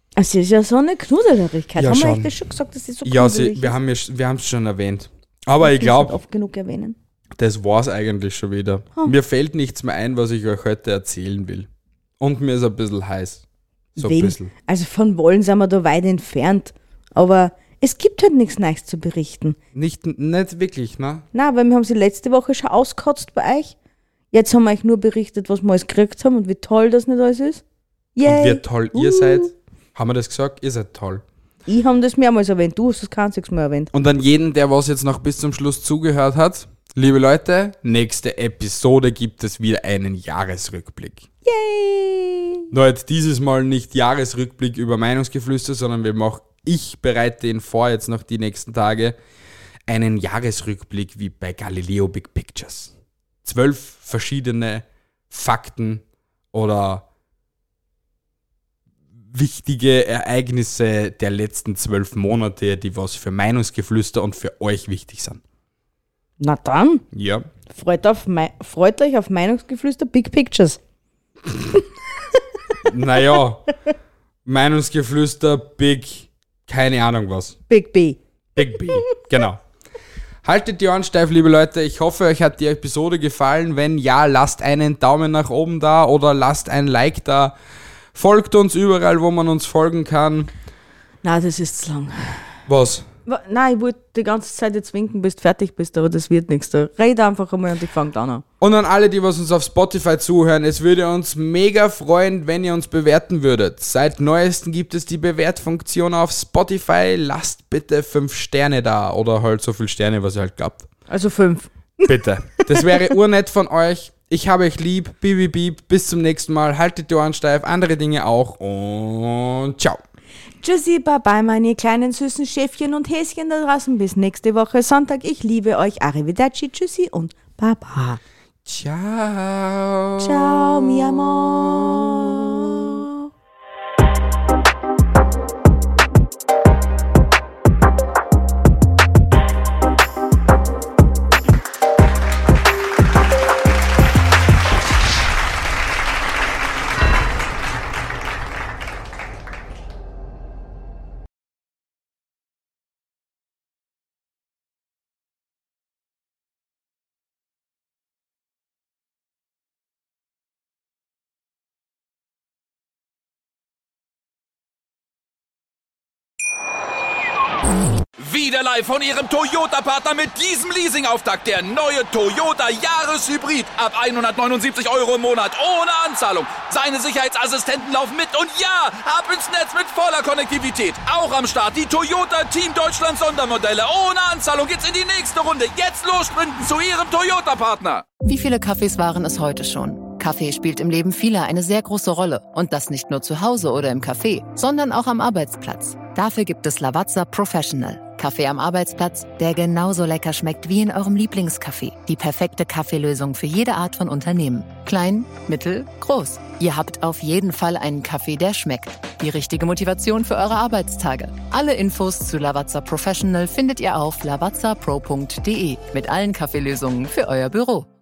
Es ist ja so eine Knuddeligkeit. Ja, haben wir schon. euch das schon gesagt, dass die so Ja, knuddelig sie, wir ist? haben es wir haben's schon erwähnt. Aber ich Ich muss nicht glaube, oft genug erwähnen. das war's eigentlich schon wieder. Mir fällt nichts mehr ein, was ich euch heute erzählen will. Und mir ist ein bisschen heiß. So ein Wem- bisschen. Also von Wollen sind wir da weit entfernt. Aber es gibt halt nichts Neues zu berichten. Nicht, nicht wirklich, ne? Na, weil wir haben sie letzte Woche schon auskotzt bei euch. Jetzt haben wir euch nur berichtet, was wir alles gekriegt haben und wie toll das nicht alles ist. Yay. Und wie toll ihr seid. Haben wir das gesagt? Ihr seid toll. Ich habe das mehrmals erwähnt, du hast das kein einziges Mal erwähnt. Und an jeden, der was jetzt noch bis zum Schluss zugehört hat, liebe Leute, nächste Episode gibt es wieder einen Jahresrückblick. Yay! Nur jetzt dieses Mal nicht Jahresrückblick über Meinungsgeflüster, sondern wir machen, ich bereite ihn vor jetzt noch die nächsten Tage, einen Jahresrückblick wie bei Galileo Big Pictures. Zwölf verschiedene Fakten oder wichtige Ereignisse der letzten zwölf Monate, die was für Meinungsgeflüster und für euch wichtig sind. Na dann, Ja. freut, auf mei- freut euch auf Meinungsgeflüster Big Pictures. Naja, Meinungsgeflüster, Big, keine Ahnung was. Big B. Big B, genau. Haltet die Ohren steif, liebe Leute. Ich hoffe, euch hat die Episode gefallen. Wenn ja, lasst einen Daumen nach oben da oder lasst ein Like da. Folgt uns überall, wo man uns folgen kann. Na, das ist zu lang. Was? Wa- Nein, ich wollte die ganze Zeit jetzt winken, bis du fertig bist, aber das wird nichts. Da Red einfach einmal und ich fange dann an. Und an alle, die was uns auf Spotify zuhören, es würde uns mega freuen, wenn ihr uns bewerten würdet. Seit neuesten gibt es die Bewertfunktion auf Spotify. Lasst bitte 5 Sterne da oder halt so viel Sterne, was ihr halt glaubt. Also fünf. Bitte. Das wäre urnett von euch. Ich habe euch lieb. Bibi Bib. Bis zum nächsten Mal. Haltet die Ohren steif. Andere Dinge auch. Und ciao. Tschüssi, bye meine kleinen süßen Schäfchen und Häschen da draußen. Bis nächste Woche Sonntag. Ich liebe euch. Arrivederci, tschüssi und baba. Ciao. Ciao, mi amor. Wieder live von Ihrem Toyota-Partner mit diesem Leasing-Auftakt. Der neue Toyota Jahreshybrid. Ab 179 Euro im Monat. Ohne Anzahlung. Seine Sicherheitsassistenten laufen mit. Und ja, ab ins Netz mit voller Konnektivität. Auch am Start die Toyota Team Deutschland Sondermodelle. Ohne Anzahlung geht's in die nächste Runde. Jetzt los sprinten zu Ihrem Toyota-Partner. Wie viele Kaffees waren es heute schon? Kaffee spielt im Leben vieler eine sehr große Rolle. Und das nicht nur zu Hause oder im Café, sondern auch am Arbeitsplatz. Dafür gibt es Lavazza Professional. Kaffee am Arbeitsplatz, der genauso lecker schmeckt wie in eurem Lieblingscafé. Die perfekte Kaffeelösung für jede Art von Unternehmen. Klein, mittel, groß. Ihr habt auf jeden Fall einen Kaffee, der schmeckt. Die richtige Motivation für eure Arbeitstage. Alle Infos zu Lavazza Professional findet ihr auf lavazzapro.de mit allen Kaffeelösungen für euer Büro.